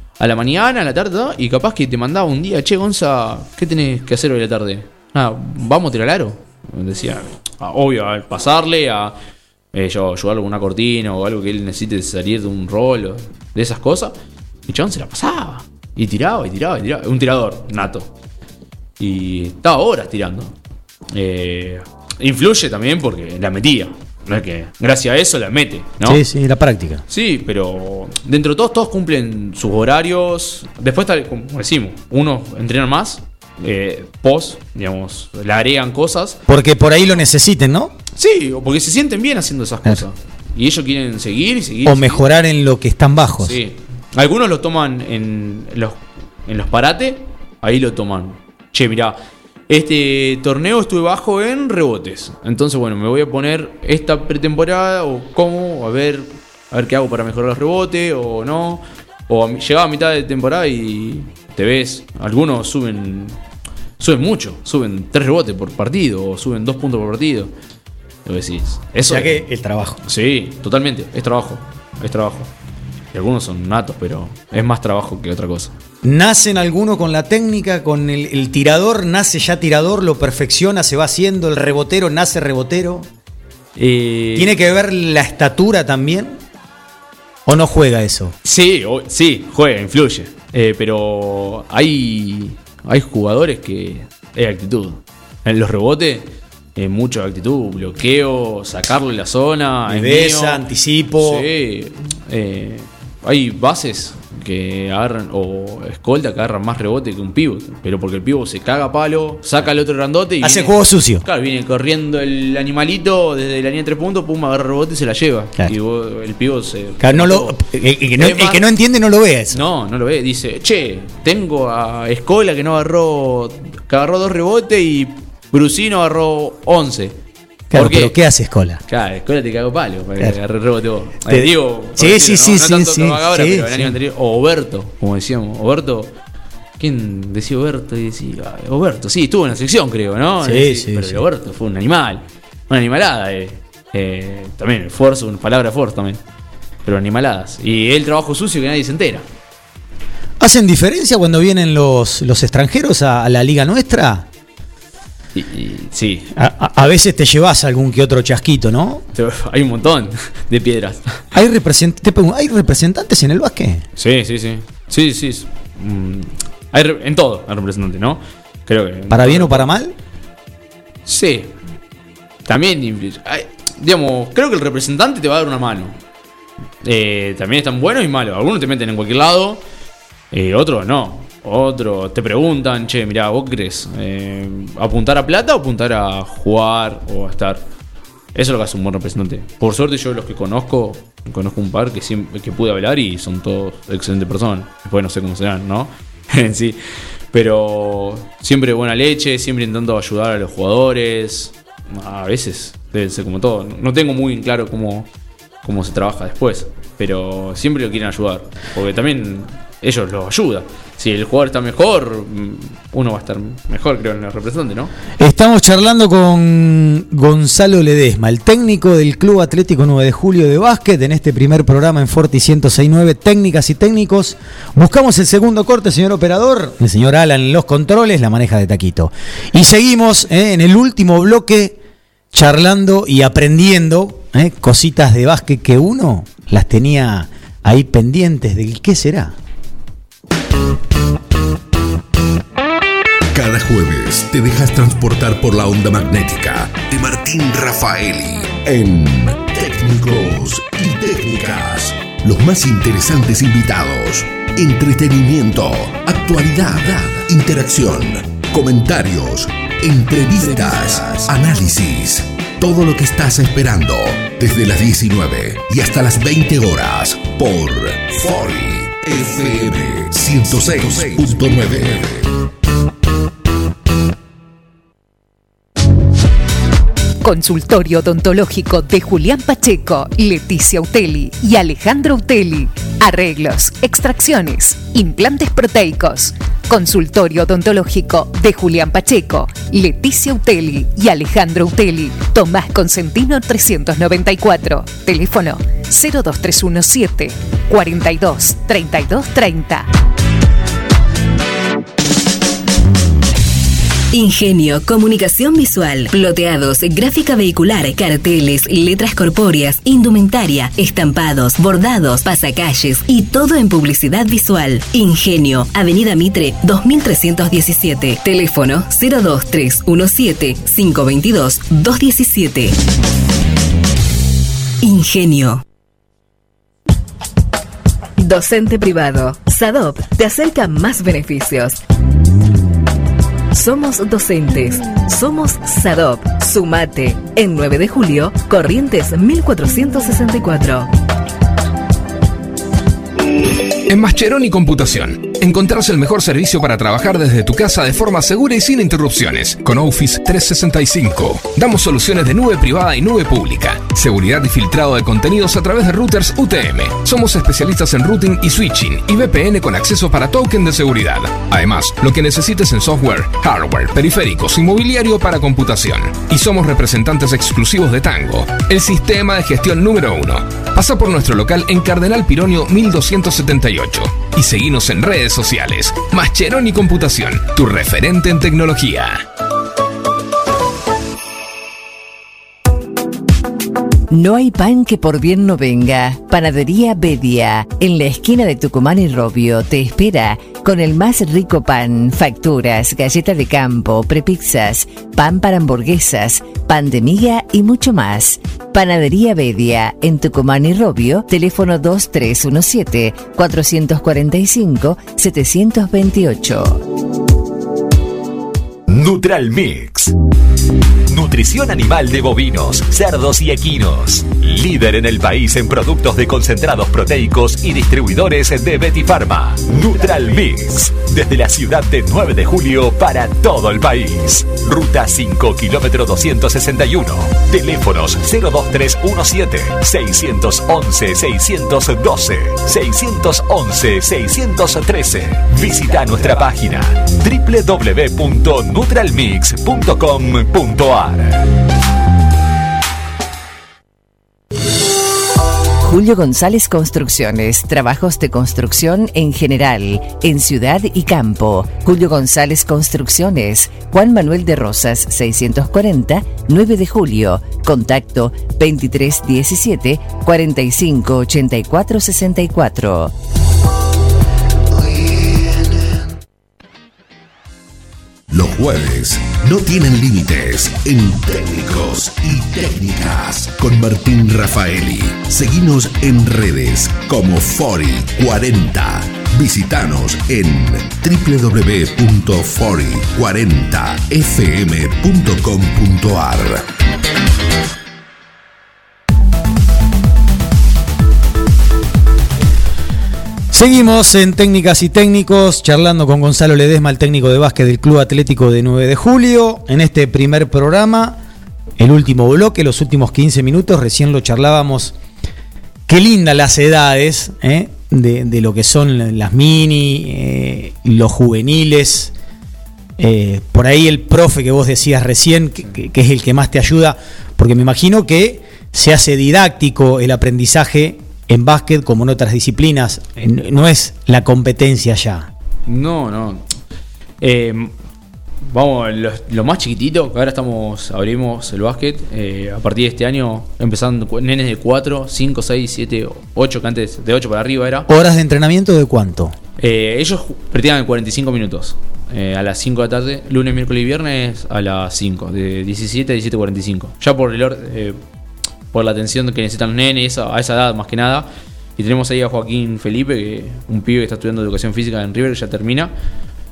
A la mañana, a la tarde, y capaz que te mandaba un día, che, Gonza, ¿qué tenés que hacer hoy a la tarde? Ah, vamos a tirar aro. Decía, ah, obvio, a pasarle, a eh, yo una cortina o algo que él necesite salir de un rol o de esas cosas. Y chabón se la pasaba. Y tiraba, y tiraba, y tiraba. Un tirador, nato. Y estaba horas tirando. Eh, influye también porque la metía. No es que gracias a eso la mete, ¿no? Sí, sí, la práctica. Sí, pero dentro de todos, todos cumplen sus horarios. Después, tal como decimos, unos entrenan más, eh, post, digamos, le agregan cosas. Porque por ahí lo necesiten, ¿no? Sí, o porque se sienten bien haciendo esas cosas. Y ellos quieren seguir y seguir. O seguir. mejorar en lo que están bajos. Sí. Algunos lo toman en los, en los parates, ahí lo toman. Che, mirá, este torneo estuve bajo en rebotes. Entonces, bueno, me voy a poner esta pretemporada o cómo, a ver, a ver qué hago para mejorar los rebotes o no. O llegaba a mitad de temporada y te ves, algunos suben suben mucho, suben tres rebotes por partido o suben dos puntos por partido. Lo decís. O Eso sea que el trabajo. Sí, totalmente. Es trabajo. Es trabajo. Y algunos son natos, pero es más trabajo que otra cosa. ¿Nacen alguno con la técnica, con el, el tirador? ¿Nace ya tirador? ¿Lo perfecciona? ¿Se va haciendo? ¿El rebotero nace rebotero? Eh, ¿Tiene que ver la estatura también? ¿O no juega eso? Sí, o- sí, juega, influye. Eh, pero hay, hay jugadores que es actitud. En los rebotes, eh, mucho actitud, bloqueo, sacarle la zona. mío. anticipo. Sí. eh, hay bases que agarran, o escolta que agarran más rebote que un pivot. Pero porque el pivot se caga a palo, saca el otro grandote y. Hace viene- juego sucio. Claro, viene corriendo el animalito desde la línea de tres puntos, pum, agarra rebote y se la lleva. Claro. Y vos- el pivot se. Claro, no lo- el, el que no, Es el más- que no entiende no lo ve eso. no, no lo ve. Dice, che, tengo a Escola que no agarró. que agarró dos rebotes y Brusino agarró 11. Claro, ¿Por qué? pero ¿qué hace Escola? Claro, Escola te cago palo Claro. rebote vos. Te- digo, Sí, decirlo, sí, ¿no? sí, No tanto sí, haga ahora, sí, pero el sí. año anterior. O Oberto, como decíamos. Oberto. ¿Quién decía Oberto? Y decía, "Ay, Oberto, sí, estuvo en la sección, creo, ¿no? Sí, Decía, sí, Pero sí. Oberto fue un animal. Una animalada, eh. Eh, también, esfuerzo, una palabra fuerte también. Pero animaladas. Y el trabajo sucio que nadie se entera. ¿Hacen diferencia cuando vienen los, los extranjeros a, a la liga nuestra? Y, y sí, A, veces te llevas algún que otro chasquito, ¿no? hay un montón de piedras. ¿Hay, represent- te pregunto, ¿hay representantes en el básquet? Sí, sí, sí. Sí, sí. mm, hay re- en todo hay representante, ¿no? Creo que. ¿Para bien o para mal? Sí. También. Hay- digamos, creo que el representante te va a dar una mano. Eh, también están buenos y malos. Algunos te meten en cualquier lado, eh, otros no. Otros te preguntan, che, mirá, ¿vos qué crees? Eh, ¿Apuntar a plata o apuntar a jugar o a estar? Eso es lo que hace un buen representante. Por suerte, yo los que conozco, conozco un par que siempre que pude hablar y son todos excelentes personas. Después no sé cómo serán, ¿no? en sí. Pero siempre buena leche, siempre intentando ayudar a los jugadores. A veces debe ser como todo. No tengo muy claro cómo, cómo se trabaja después. Pero siempre lo quieren ayudar. Porque también ellos lo ayudan. Si el jugador está mejor, mm, uno va a estar mejor, creo, en el representante, ¿no? Estamos charlando con Gonzalo Ledesma, el técnico del Club Atlético 9 de Julio de Básquet, en este primer programa en Forti 1069, técnicas y técnicos. Buscamos el segundo corte, señor operador. El señor Alan en los controles, la maneja de Taquito. Y seguimos eh, en el último bloque charlando y aprendiendo eh, cositas de básquet que uno las tenía ahí pendientes del qué será. Cada jueves te dejas transportar por la onda magnética de Martín Rafaeli en Técnicos y Técnicas. Los más interesantes invitados, entretenimiento, actualidad, interacción, comentarios, entrevistas, análisis. Todo lo que estás esperando desde las 19 y hasta las 20 horas por Fori FM 106.9. Consultorio odontológico de Julián Pacheco, Leticia Uteli y Alejandro Uteli. Arreglos, extracciones, implantes proteicos. Consultorio odontológico de Julián Pacheco, Leticia Uteli y Alejandro Uteli. Tomás Consentino 394. Teléfono 02317 42 32 30. Ingenio, comunicación visual, ploteados, gráfica vehicular, carteles, letras corpóreas, indumentaria, estampados, bordados, pasacalles y todo en publicidad visual. Ingenio, Avenida Mitre 2317, teléfono 02317 522 217. Ingenio. Docente privado. SADOP te acerca más beneficios. Somos docentes. Somos SADOP. Sumate. En 9 de julio, Corrientes 1464. En Mascheroni Computación, encontrarás el mejor servicio para trabajar desde tu casa de forma segura y sin interrupciones. Con Office 365, damos soluciones de nube privada y nube pública, seguridad y filtrado de contenidos a través de routers UTM. Somos especialistas en routing y switching y VPN con acceso para token de seguridad. Además, lo que necesites en software, hardware, periféricos y mobiliario para computación. Y somos representantes exclusivos de Tango, el sistema de gestión número uno. Pasa por nuestro local en Cardenal Pironio 1278 y seguinos en redes sociales. Mascheroni Computación, tu referente en tecnología. No hay pan que por bien no venga. Panadería Bedia, en la esquina de Tucumán y Robio, te espera con el más rico pan, facturas, galleta de campo, prepizzas, pan para hamburguesas, pan de miga y mucho más. Panadería Bedia, en Tucumán y Robio, teléfono 2317-445-728. Neutral Mix. Nutrición animal de bovinos, cerdos y equinos. Líder en el país en productos de concentrados proteicos y distribuidores de Betty Pharma. Neutral Mix. Desde la ciudad de 9 de julio para todo el país. Ruta 5, kilómetro 261. Teléfonos 02317 611 612 611 613. Visita nuestra página www.nutralmix.com.ar Julio González Construcciones, trabajos de construcción en general, en ciudad y campo. Julio González Construcciones, Juan Manuel de Rosas, 640, 9 de julio. Contacto 2317 4584 64. Los jueves no tienen límites en técnicos y técnicas con Martín Rafaeli. Seguimos en redes como Fori40. Visítanos en www.fori40fm.com.ar. Seguimos en Técnicas y Técnicos, charlando con Gonzalo Ledesma, el técnico de básquet del Club Atlético de 9 de Julio. En este primer programa, el último bloque, los últimos 15 minutos, recién lo charlábamos. Qué lindas las edades ¿eh? de, de, lo que son las mini, eh, los juveniles. Eh, por ahí el profe que vos decías recién, que, que es el que más te ayuda, porque me imagino que se hace didáctico el aprendizaje en básquet como en otras disciplinas. No es la competencia ya. No, no. Eh, vamos, lo, lo, más chiquitito, que ahora estamos, abrimos el básquet. Eh, a partir de este año, empezando nenes de 4, 5, 6, 7, 8, que antes de 8 para arriba era. ¿Horas de entrenamiento de cuánto? Eh, ellos practican 45 minutos. Eh, a las 5 de la tarde, lunes, miércoles y viernes a las 5, de 17 a 17.45. Ya por el orden por la atención que necesitan los nenes a esa edad más que nada. Y tenemos ahí a Joaquín Felipe, que un pibe que está estudiando educación física en River, que ya termina.